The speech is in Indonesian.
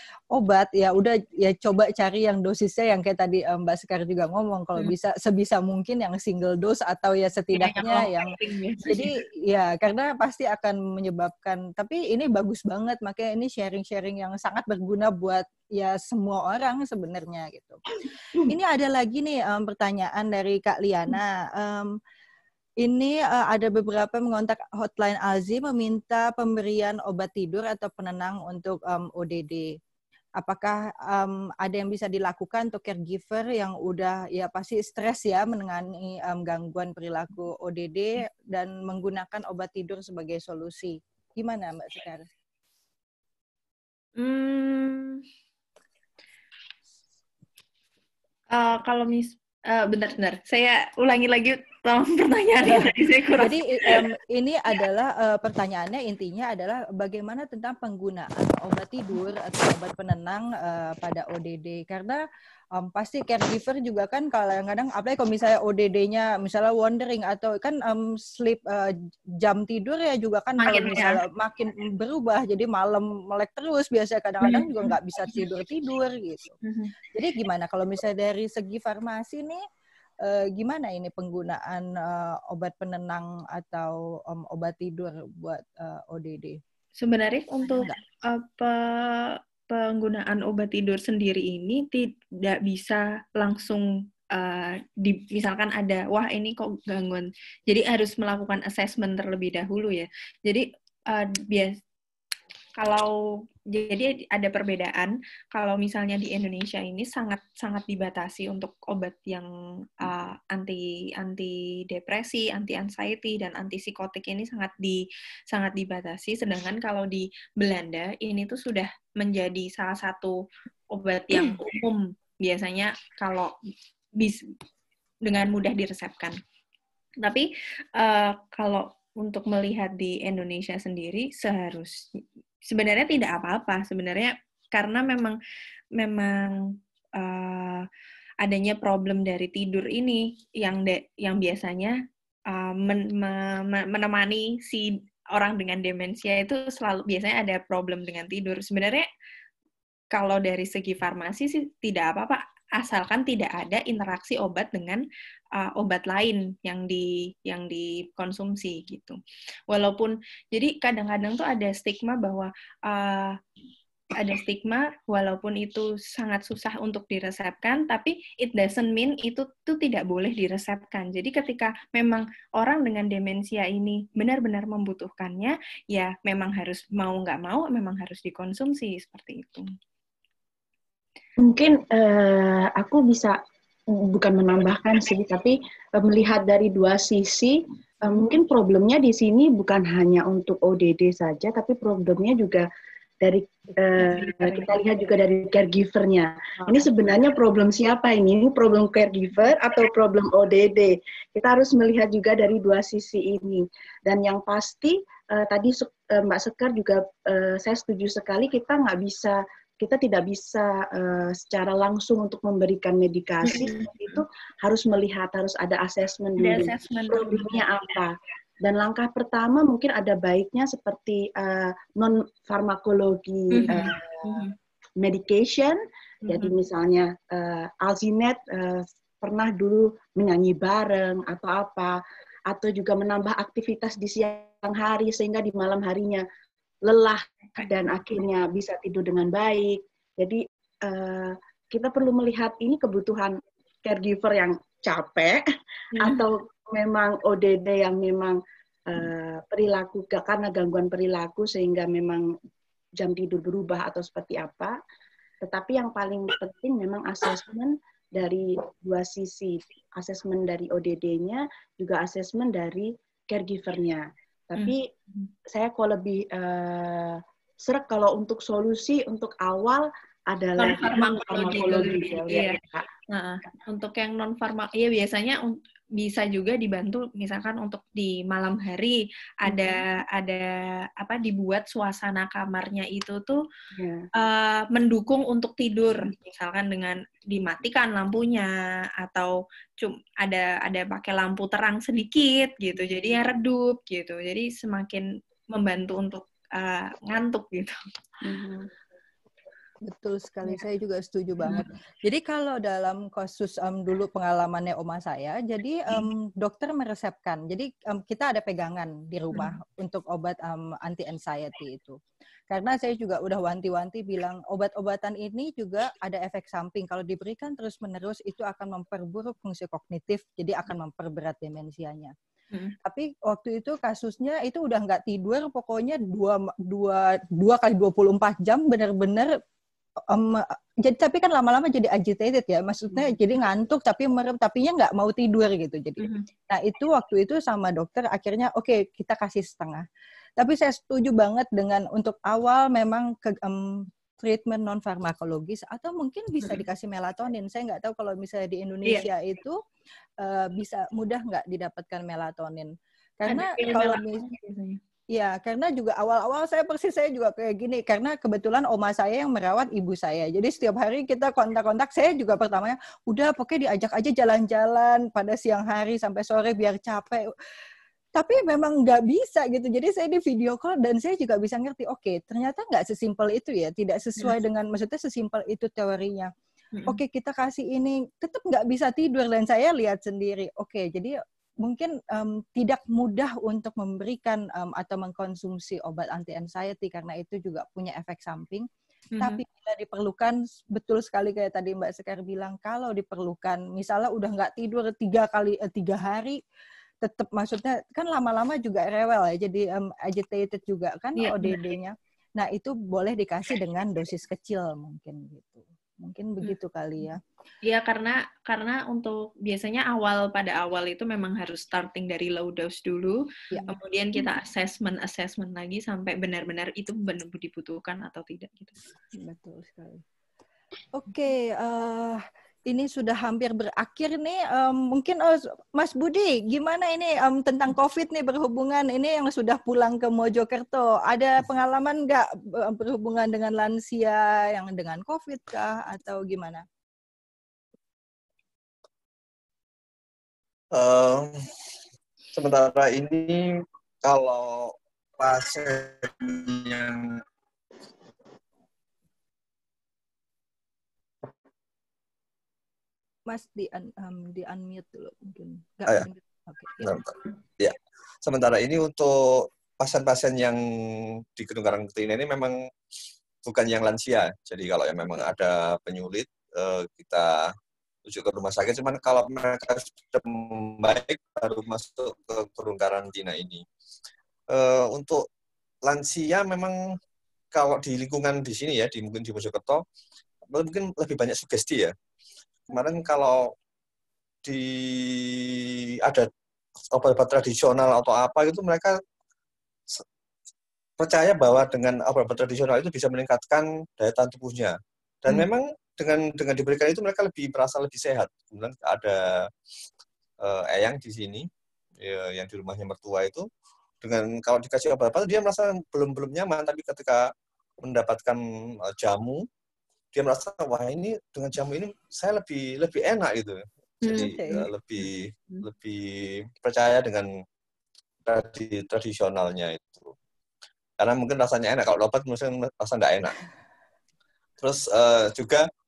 obat ya udah ya coba cari yang dosisnya yang kayak tadi um, Mbak Sekar juga ngomong kalau hmm. bisa sebisa mungkin yang single dose atau ya setidaknya ya, yang jadi ya karena pasti akan menyebabkan tapi ini bagus banget makanya ini sharing-sharing yang sangat berguna buat ya semua orang sebenarnya gitu. Ini ada lagi nih um, pertanyaan dari Kak Liana. Um, ini uh, ada beberapa mengontak hotline Alzi meminta pemberian obat tidur atau penenang untuk um, ODD. Apakah um, ada yang bisa dilakukan untuk caregiver yang udah ya pasti stres ya menangani um, gangguan perilaku ODD dan menggunakan obat tidur sebagai solusi? Gimana Mbak Sekar? Hmm, Uh, kalau mis uh, bentar-bentar, saya ulangi lagi tolong pertanyaannya tadi saya kurang. Jadi um, ini adalah uh, pertanyaannya intinya adalah bagaimana tentang penggunaan obat tidur atau obat penenang uh, pada ODD karena um, pasti caregiver juga kan kadang-kadang apalagi kalau misalnya ODD-nya misalnya wandering atau kan um, sleep uh, jam tidur ya juga kan makin, kalau ya. misalnya ya. makin berubah jadi malam melek terus biasanya kadang-kadang hmm. juga nggak bisa tidur tidur gitu. Hmm. Jadi gimana kalau misalnya dari segi farmasi nih uh, gimana ini penggunaan uh, obat penenang atau um, obat tidur buat uh, ODD? Sebenarnya untuk apa penggunaan obat tidur sendiri ini tidak bisa langsung uh, di, misalkan ada wah ini kok gangguan. Jadi harus melakukan assessment terlebih dahulu ya. Jadi uh, bias kalau jadi ada perbedaan kalau misalnya di Indonesia ini sangat sangat dibatasi untuk obat yang uh, anti anti depresi, anti anxiety dan anti psikotik ini sangat di sangat dibatasi sedangkan kalau di Belanda ini tuh sudah menjadi salah satu obat yang umum biasanya kalau bis dengan mudah diresepkan. Tapi uh, kalau untuk melihat di Indonesia sendiri seharusnya sebenarnya tidak apa-apa. Sebenarnya karena memang memang uh, adanya problem dari tidur ini yang de, yang biasanya uh, men, me, menemani si orang dengan demensia itu selalu biasanya ada problem dengan tidur. Sebenarnya kalau dari segi farmasi sih tidak apa-apa. Asalkan tidak ada interaksi obat dengan uh, obat lain yang di yang dikonsumsi gitu. Walaupun jadi kadang-kadang tuh ada stigma bahwa uh, ada stigma walaupun itu sangat susah untuk diresepkan tapi it doesn't mean itu tuh tidak boleh diresepkan. Jadi ketika memang orang dengan demensia ini benar-benar membutuhkannya ya memang harus mau nggak mau memang harus dikonsumsi seperti itu. Mungkin uh, aku bisa bukan menambahkan sih, tapi uh, melihat dari dua sisi, uh, mungkin problemnya di sini bukan hanya untuk ODD saja, tapi problemnya juga dari uh, kita lihat juga dari caregivernya. Ini sebenarnya problem siapa ini? Ini problem caregiver atau problem ODD? Kita harus melihat juga dari dua sisi ini. Dan yang pasti tadi Mbak Sekar juga saya setuju sekali kita nggak bisa kita tidak bisa uh, secara langsung untuk memberikan medikasi itu harus melihat harus ada assessment dulu problemnya apa dan langkah pertama mungkin ada baiknya seperti uh, eh, non farmakologi uh, mm-hmm. medication. Mm-hmm. Jadi misalnya uh, Alzinet uh, pernah dulu menyanyi bareng atau apa, atau juga menambah aktivitas di siang hari sehingga di malam harinya lelah dan akhirnya bisa tidur dengan baik. Jadi uh, kita perlu melihat ini kebutuhan caregiver yang capek hmm. atau memang ODD yang memang uh, perilaku karena gangguan perilaku sehingga memang jam tidur berubah atau seperti apa. Tetapi yang paling penting memang asesmen dari dua sisi, asesmen dari ODD-nya juga asesmen dari caregiver-nya. Tapi hmm. saya kok lebih uh, serak kalau untuk solusi untuk awal adalah non farmakologi. Iya. Nah, untuk yang non farmak, iya biasanya bisa juga dibantu misalkan untuk di malam hari ada hmm. ada apa dibuat suasana kamarnya itu tuh yeah. Iya. uh, mendukung untuk tidur misalkan dengan dimatikan lampunya atau cum ada ada pakai lampu terang sedikit gitu jadi yang redup gitu jadi semakin membantu untuk uh, ngantuk gitu. Mm-hmm. Betul sekali, ya. saya juga setuju banget. Jadi kalau dalam kasus um, dulu pengalamannya oma saya, jadi um, dokter meresepkan. Jadi um, kita ada pegangan di rumah hmm. untuk obat um, anti anxiety itu. Karena saya juga udah wanti-wanti bilang obat-obatan ini juga ada efek samping. Kalau diberikan terus-menerus itu akan memperburuk fungsi kognitif, jadi akan memperberat demensianya. Hmm. Tapi waktu itu kasusnya itu udah nggak tidur, pokoknya dua, dua, dua kali 24 jam benar-benar um, jadi tapi kan lama-lama jadi agitated ya maksudnya hmm. jadi ngantuk tapi merem tapinya nggak mau tidur gitu jadi hmm. nah itu waktu itu sama dokter akhirnya oke okay, kita kasih setengah tapi saya setuju banget dengan untuk awal memang ke, um, treatment non farmakologis atau mungkin bisa hmm. dikasih melatonin saya nggak tahu kalau misalnya di Indonesia yeah. itu uh, bisa mudah nggak didapatkan melatonin karena kalau misalnya Iya, karena juga awal-awal saya persis saya juga kayak gini karena kebetulan oma saya yang merawat ibu saya. Jadi setiap hari kita kontak-kontak saya juga pertamanya udah pokoknya diajak aja jalan-jalan pada siang hari sampai sore biar capek. Tapi memang nggak bisa gitu. Jadi saya di video call dan saya juga bisa ngerti, oke, okay, ternyata nggak sesimpel itu ya, tidak sesuai dengan maksudnya sesimpel itu teorinya. Oke, okay, kita kasih ini tetap nggak bisa tidur dan saya lihat sendiri. Oke, okay, jadi mungkin um, tidak mudah untuk memberikan um, atau mengkonsumsi obat anti anxiety karena itu juga punya efek samping. Mm-hmm. Tapi bila diperlukan, betul sekali kayak tadi Mbak Sekar bilang, kalau diperlukan, misalnya udah nggak tidur tiga kali eh, tiga hari, tetap maksudnya kan lama-lama juga rewel ya, jadi um, agitated juga kan yeah, ODD-nya. Nah itu boleh dikasih dengan dosis kecil mungkin gitu. Mungkin hmm. begitu kali ya. Iya karena karena untuk biasanya awal pada awal itu memang harus starting dari low dose dulu, ya. kemudian kita assessment assessment lagi sampai benar-benar itu benar dibutuhkan atau tidak gitu. Betul sekali. Oke, okay, uh, eh, ini sudah hampir berakhir nih. Um, mungkin uh, Mas Budi, gimana ini um, tentang COVID nih berhubungan ini yang sudah pulang ke Mojokerto. Ada pengalaman nggak berhubungan dengan lansia yang dengan COVID kah atau gimana? Um, sementara ini kalau pasien yang Mas di un, um, di unmute dulu mungkin. Nggak ah, ya. Okay, ya. ya. Sementara ini untuk pasien-pasien yang di Gunung Karangketina ini memang bukan yang lansia. Jadi kalau yang memang ada penyulit eh, kita tuju ke rumah sakit. Cuman kalau mereka sudah membaik baru masuk ke Gunung Karantina ini. Eh, untuk lansia memang kalau di lingkungan di sini ya, di mungkin di Mojokerto, mungkin lebih banyak sugesti ya kemarin kalau di ada obat-obat tradisional atau apa itu mereka percaya bahwa dengan obat-obat tradisional itu bisa meningkatkan daya tahan tubuhnya. Dan hmm. memang dengan dengan diberikan itu mereka lebih merasa lebih sehat. Kemudian ada uh, Eyang di sini ya, yang di rumahnya mertua itu dengan kalau dikasih obat-obat dia merasa belum belum nyaman tapi ketika mendapatkan uh, jamu dia merasa wah ini dengan jamu ini saya lebih lebih enak gitu jadi okay. uh, lebih hmm. lebih percaya dengan tradi tradisionalnya itu karena mungkin rasanya enak kalau obat mungkin rasa nggak enak terus uh, juga